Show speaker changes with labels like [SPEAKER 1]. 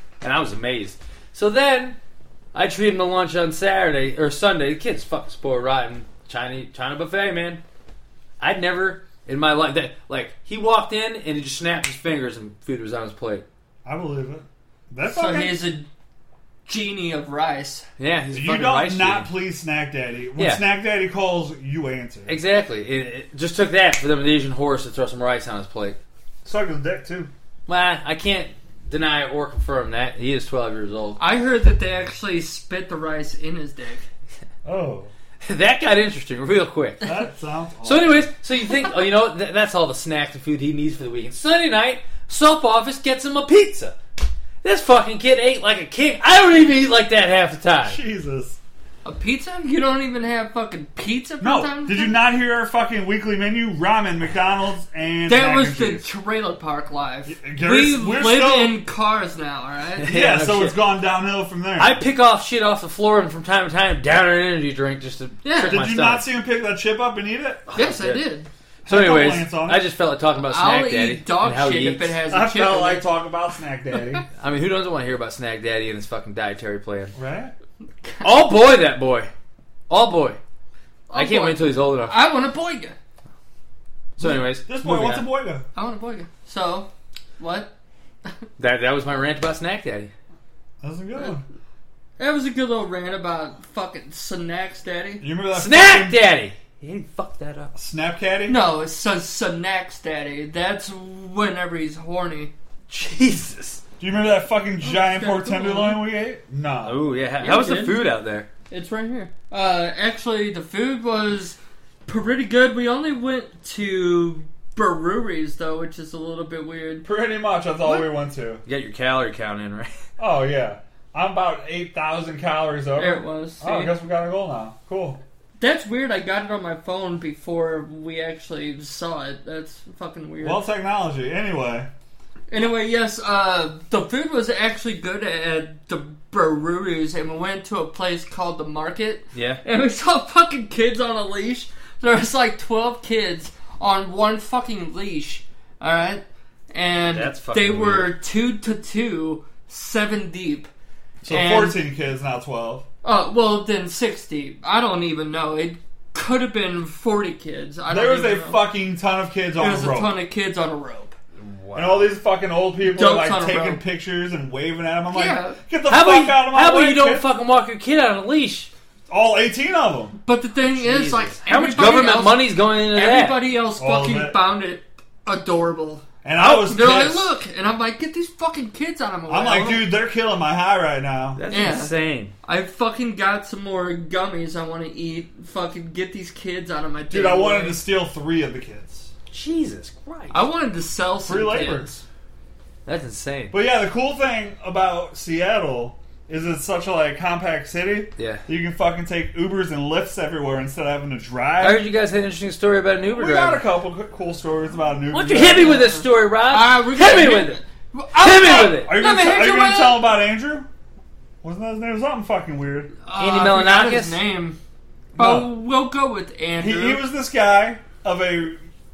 [SPEAKER 1] and I was amazed. So then I treat him to lunch on Saturday or Sunday. The kid's fucking spoiled rotten. China China buffet, man. I'd never in my life that like he walked in and he just snapped his fingers and food was on his plate.
[SPEAKER 2] I believe it. That's
[SPEAKER 3] So
[SPEAKER 2] fucking.
[SPEAKER 3] he's a genie of rice.
[SPEAKER 1] Yeah, he's a
[SPEAKER 2] you
[SPEAKER 1] fucking
[SPEAKER 2] don't
[SPEAKER 1] rice
[SPEAKER 2] not
[SPEAKER 1] genie.
[SPEAKER 2] please Snack Daddy. When
[SPEAKER 1] Yeah.
[SPEAKER 2] Snack Daddy calls, you answer.
[SPEAKER 1] exactly. It, it just took that for them an Asian horse to throw some rice on his plate.
[SPEAKER 2] Suck his dick too.
[SPEAKER 1] Well, I can't deny or confirm that he is 12 years old.
[SPEAKER 3] I heard that they actually spit the rice in his dick.
[SPEAKER 2] Oh,
[SPEAKER 1] that got interesting real quick.
[SPEAKER 2] that sounds.
[SPEAKER 1] So,
[SPEAKER 2] awful.
[SPEAKER 1] anyways, so you think, oh, you know, what? Th- that's all the snacks and food he needs for the weekend. Sunday night, soap office gets him a pizza. This fucking kid ate like a king. I don't even eat like that half the time.
[SPEAKER 2] Jesus.
[SPEAKER 3] A pizza? You don't even have fucking pizza for
[SPEAKER 2] No,
[SPEAKER 3] time?
[SPEAKER 2] did you not hear our fucking weekly menu? Ramen, McDonald's, and
[SPEAKER 3] That
[SPEAKER 2] mac
[SPEAKER 3] was
[SPEAKER 2] and
[SPEAKER 3] the
[SPEAKER 2] cheese.
[SPEAKER 3] trailer park life.
[SPEAKER 2] There's-
[SPEAKER 3] we
[SPEAKER 2] we're
[SPEAKER 3] live
[SPEAKER 2] still-
[SPEAKER 3] in cars now, alright?
[SPEAKER 2] yeah.
[SPEAKER 1] Yeah, no
[SPEAKER 2] so
[SPEAKER 1] shit.
[SPEAKER 2] it's gone downhill from there.
[SPEAKER 1] I pick off shit off the floor and from time to time down an energy drink just to
[SPEAKER 3] Yeah.
[SPEAKER 1] trick
[SPEAKER 2] Did
[SPEAKER 1] my
[SPEAKER 2] you
[SPEAKER 1] stomach.
[SPEAKER 2] not see him pick that chip up and eat it?
[SPEAKER 3] yes, I
[SPEAKER 1] shit.
[SPEAKER 3] did.
[SPEAKER 1] so, anyways,
[SPEAKER 2] Lance on it.
[SPEAKER 1] I just felt like talking about Snack
[SPEAKER 3] I'll
[SPEAKER 1] Daddy
[SPEAKER 3] eat dog
[SPEAKER 1] and how
[SPEAKER 3] shit
[SPEAKER 1] he
[SPEAKER 3] if
[SPEAKER 1] eats.
[SPEAKER 3] it has a
[SPEAKER 2] I
[SPEAKER 3] chip.
[SPEAKER 2] felt
[SPEAKER 3] in
[SPEAKER 2] like
[SPEAKER 3] it.
[SPEAKER 2] talk about Snack Daddy,
[SPEAKER 1] I mean, who doesn't want to hear about Snack Daddy and his fucking dietary plan?
[SPEAKER 2] right?
[SPEAKER 1] Oh boy, that boy. Oh boy. I can't
[SPEAKER 3] boy.
[SPEAKER 1] wait until he's old enough.
[SPEAKER 3] I want a boyga.
[SPEAKER 1] So, anyways,
[SPEAKER 2] This boy
[SPEAKER 1] moving
[SPEAKER 2] wants
[SPEAKER 1] on.
[SPEAKER 2] a boy though.
[SPEAKER 3] I want a boyga. So, what?
[SPEAKER 1] That that was my rant about Snack Daddy.
[SPEAKER 2] That's a good
[SPEAKER 3] Uh,
[SPEAKER 2] one.
[SPEAKER 3] That was a good little rant about fucking snacks, daddy.
[SPEAKER 2] You remember that
[SPEAKER 1] Snack
[SPEAKER 2] fucking
[SPEAKER 1] Daddy. He didn't fuck that up.
[SPEAKER 2] Snap Caddy?
[SPEAKER 3] No, it's a snacks, daddy. That's whenever he's horny.
[SPEAKER 1] Jesus.
[SPEAKER 2] Do you remember that fucking giant
[SPEAKER 3] Snap
[SPEAKER 2] pork tenderloin we ate? No.
[SPEAKER 1] Oh yeah.
[SPEAKER 3] Yeah,
[SPEAKER 1] How was
[SPEAKER 3] we
[SPEAKER 1] the
[SPEAKER 3] did.
[SPEAKER 1] food out there?
[SPEAKER 3] It's right here. Uh, actually, the food was pretty good. We only went to breweries though, which is a little bit weird.
[SPEAKER 2] Pretty much. That's all we went to.
[SPEAKER 1] You got your calorie count in, right?
[SPEAKER 2] Oh yeah. I'm about eight thousand calories over.
[SPEAKER 3] There it was. See?
[SPEAKER 2] Oh, I guess we got a goal now. Cool.
[SPEAKER 3] That's weird. I got it on my phone before we actually saw it. That's fucking weird.
[SPEAKER 2] Well, technology. Anyway,
[SPEAKER 3] Anyway, yes, uh, the food was actually good at the breweries, and we went to a place called the Market,
[SPEAKER 1] Yeah.
[SPEAKER 3] and we saw fucking kids on a leash. There was like twelve kids on one fucking leash. All right, and
[SPEAKER 1] That's fucking
[SPEAKER 3] they were
[SPEAKER 1] weird.
[SPEAKER 3] two to two, seven deep.
[SPEAKER 2] so
[SPEAKER 3] And-
[SPEAKER 2] fourteen kids, not twelve.
[SPEAKER 3] Uh, well, then six deep. I don't even know. It could have been forty kids. I
[SPEAKER 2] There
[SPEAKER 3] don't
[SPEAKER 2] was a
[SPEAKER 3] even know.
[SPEAKER 2] fucking ton of kids
[SPEAKER 3] There
[SPEAKER 2] on
[SPEAKER 3] was
[SPEAKER 2] the
[SPEAKER 3] a
[SPEAKER 2] road,
[SPEAKER 3] ton of kids on a rope.
[SPEAKER 2] and all these fucking old people
[SPEAKER 3] Dope
[SPEAKER 2] are like
[SPEAKER 3] ton of
[SPEAKER 2] taking
[SPEAKER 3] road.
[SPEAKER 2] pictures and waving at them. I'm
[SPEAKER 3] Yeah.
[SPEAKER 2] like, get the
[SPEAKER 1] How
[SPEAKER 2] fuck
[SPEAKER 1] about you,
[SPEAKER 2] out of my
[SPEAKER 1] how about
[SPEAKER 2] way,
[SPEAKER 1] you don't
[SPEAKER 2] kid.
[SPEAKER 1] fucking walk your kid on a leash?
[SPEAKER 2] all eighteen of them.
[SPEAKER 3] But the thing is, like,
[SPEAKER 1] how much
[SPEAKER 3] everybody
[SPEAKER 1] government
[SPEAKER 3] else-
[SPEAKER 1] money's going into that?
[SPEAKER 3] Everybody else
[SPEAKER 2] All of
[SPEAKER 3] fucking
[SPEAKER 2] it.
[SPEAKER 3] found it adorable.
[SPEAKER 2] And I was
[SPEAKER 3] Oh, They're like,
[SPEAKER 2] pissed.
[SPEAKER 3] look, and I'm like, get these fucking kids out of my way.
[SPEAKER 2] I'm
[SPEAKER 3] I
[SPEAKER 2] like,
[SPEAKER 3] wanna-
[SPEAKER 2] dude, they're killing my high right now.
[SPEAKER 1] That's
[SPEAKER 3] Yeah.
[SPEAKER 1] insane.
[SPEAKER 3] I fucking got some more gummies I want to eat. Fucking get these kids out of my
[SPEAKER 2] Dude,
[SPEAKER 3] damn
[SPEAKER 2] I wanted
[SPEAKER 3] way.
[SPEAKER 2] to steal three of the kids.
[SPEAKER 1] Jesus Christ.
[SPEAKER 3] I wanted to sell some
[SPEAKER 2] Free labor.
[SPEAKER 3] kids.
[SPEAKER 1] That's insane.
[SPEAKER 2] But yeah, the cool thing about Seattle is it such a like compact city
[SPEAKER 1] Yeah.
[SPEAKER 2] that you can fucking take Ubers and lifts everywhere instead of having to drive.
[SPEAKER 1] I heard you guys had an interesting story about an Uber
[SPEAKER 2] we got
[SPEAKER 1] driver.
[SPEAKER 2] a couple co- cool stories about an Uber.
[SPEAKER 1] Why don't you
[SPEAKER 2] driver.
[SPEAKER 1] hit me with this story, Rob?
[SPEAKER 3] All right, Ah, we're
[SPEAKER 1] hit
[SPEAKER 3] gonna
[SPEAKER 1] me
[SPEAKER 3] hit-
[SPEAKER 1] with it.
[SPEAKER 3] I'm
[SPEAKER 1] Hit me
[SPEAKER 3] not-
[SPEAKER 1] with it.
[SPEAKER 2] Are you
[SPEAKER 3] Let
[SPEAKER 2] gonna,
[SPEAKER 3] me
[SPEAKER 2] t-
[SPEAKER 3] hit
[SPEAKER 2] are you
[SPEAKER 3] you
[SPEAKER 2] gonna
[SPEAKER 3] with
[SPEAKER 2] tell
[SPEAKER 3] it.
[SPEAKER 2] him about Andrew? Wasn't that his name? Something fucking weird.
[SPEAKER 1] Andy
[SPEAKER 3] Ah, I forgot his
[SPEAKER 1] Milonakis?
[SPEAKER 3] name. But
[SPEAKER 2] No.
[SPEAKER 3] we'll go with
[SPEAKER 2] He,
[SPEAKER 3] Andrew
[SPEAKER 2] he was this guy of a